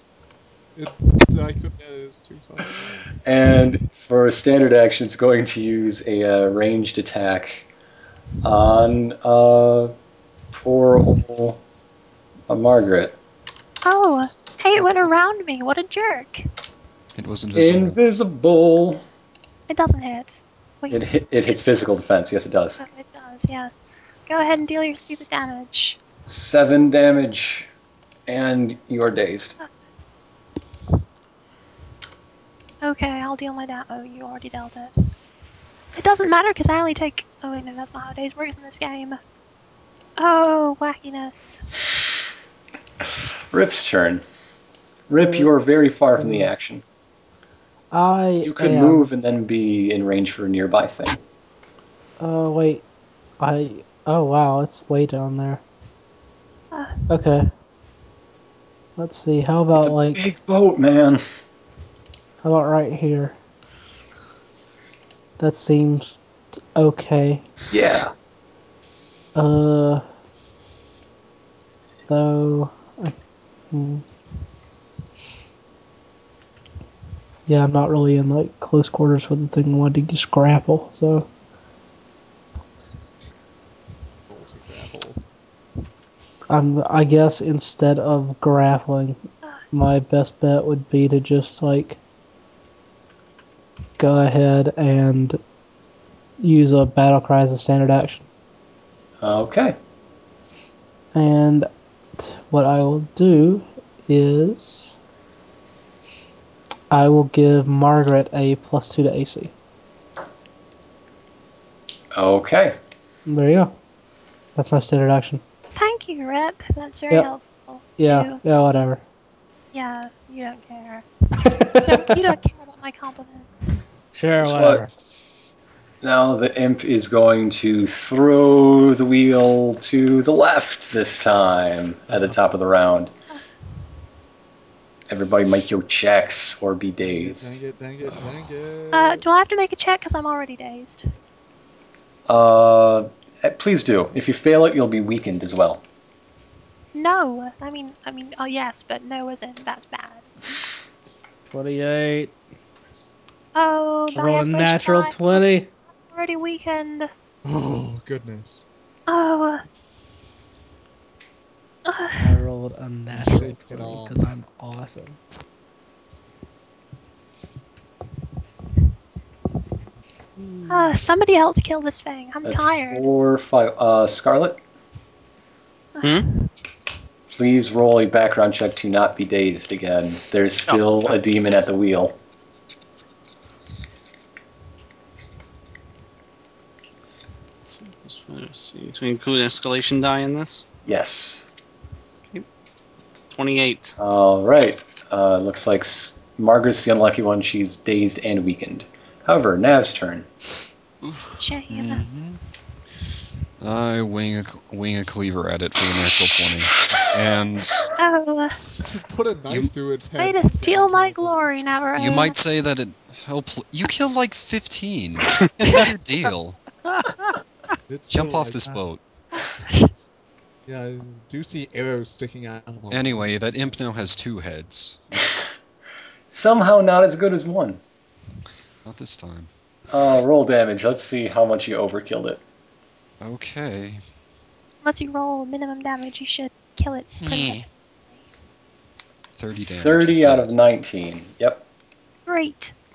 it, I couldn't. It was too far. And for a standard action, it's going to use a uh, ranged attack on uh, poor old uh, Margaret. Oh, hey, it went around me. What a jerk. It was invisible. Invisible. It doesn't hit. Wait, It, hit, it hits physical defense. Yes, it does. oh, it does, yes. Go ahead and deal your stupid damage. Seven damage, and you're dazed. Okay, I'll deal my damage. Oh, you already dealt it. It doesn't matter because I only take. Oh, wait, no, that's not how days works in this game. Oh, wackiness. Rip's turn. Rip, you are very far from the action. I You could am- move and then be in range for a nearby thing. Oh wait, I. Oh wow, it's way down there. Ah. Okay. Let's see. How about It's a like? big boat, man. How about right here? That seems okay. Yeah. Uh. Though. I, hmm. Yeah, I'm not really in like close quarters with the thing. I wanted to just grapple, so Roll to grapple. I'm. I guess instead of grappling, my best bet would be to just like go ahead and use a battle cry as a standard action. Okay. And t- what I will do is I will give Margaret a plus two to AC. Okay. There you go. That's my standard action. Thank you, Rip. That's very Yep. helpful. Yeah, Too. yeah, whatever. Yeah, you don't care. you, don't, you don't care about my compliments. Sure, That's what- Now the imp is going to throw the wheel to the left this time at the top of the round. Everybody make your checks or be Dang dazed. it! Dang it! Dang it! Uh, do I have to make a check because I'm already dazed? Uh, eh, please do. If you fail it, you'll be weakened as well. No. I mean, I mean, oh yes, but no as in that's bad. Twenty-eight. Oh, but I Roll a guess we natural should die. twenty. I'm already weakened. oh goodness! Oh. Ugh. I rolled a natural Shake it twenty off. because I'm awesome. Ah, somebody else kill this thing. I'm That's tired. four, five. Uh, Scarlet. Hmm? Please roll a background check to not be dazed again. There's still a demon at the wheel. Let's see. To include an escalation die in this? Yes. 28. All right. Uh, looks like S- Margaret's the unlucky one. She's dazed and weakened. However, Nav's turn. Shame. Hmm. I wing a, wing a cleaver at it for the natural 20. And Oh, Just put a knife You- through its way head. to steal my glory, Navarro. You might say that it. Oh, pl- you killed like 15. What's your deal? It's Jump sort off like this that. boat. Yeah, I do see arrows sticking out. of them. Anyway, that imp now has two heads. Somehow not as good as one. Not this time. Uh, roll damage. Let's see how much you overkilled it. Okay. Unless you roll minimum damage, you should kill it. Hmm. pretty much. 30 damage. 30 instead. out of 19. Yep. Great.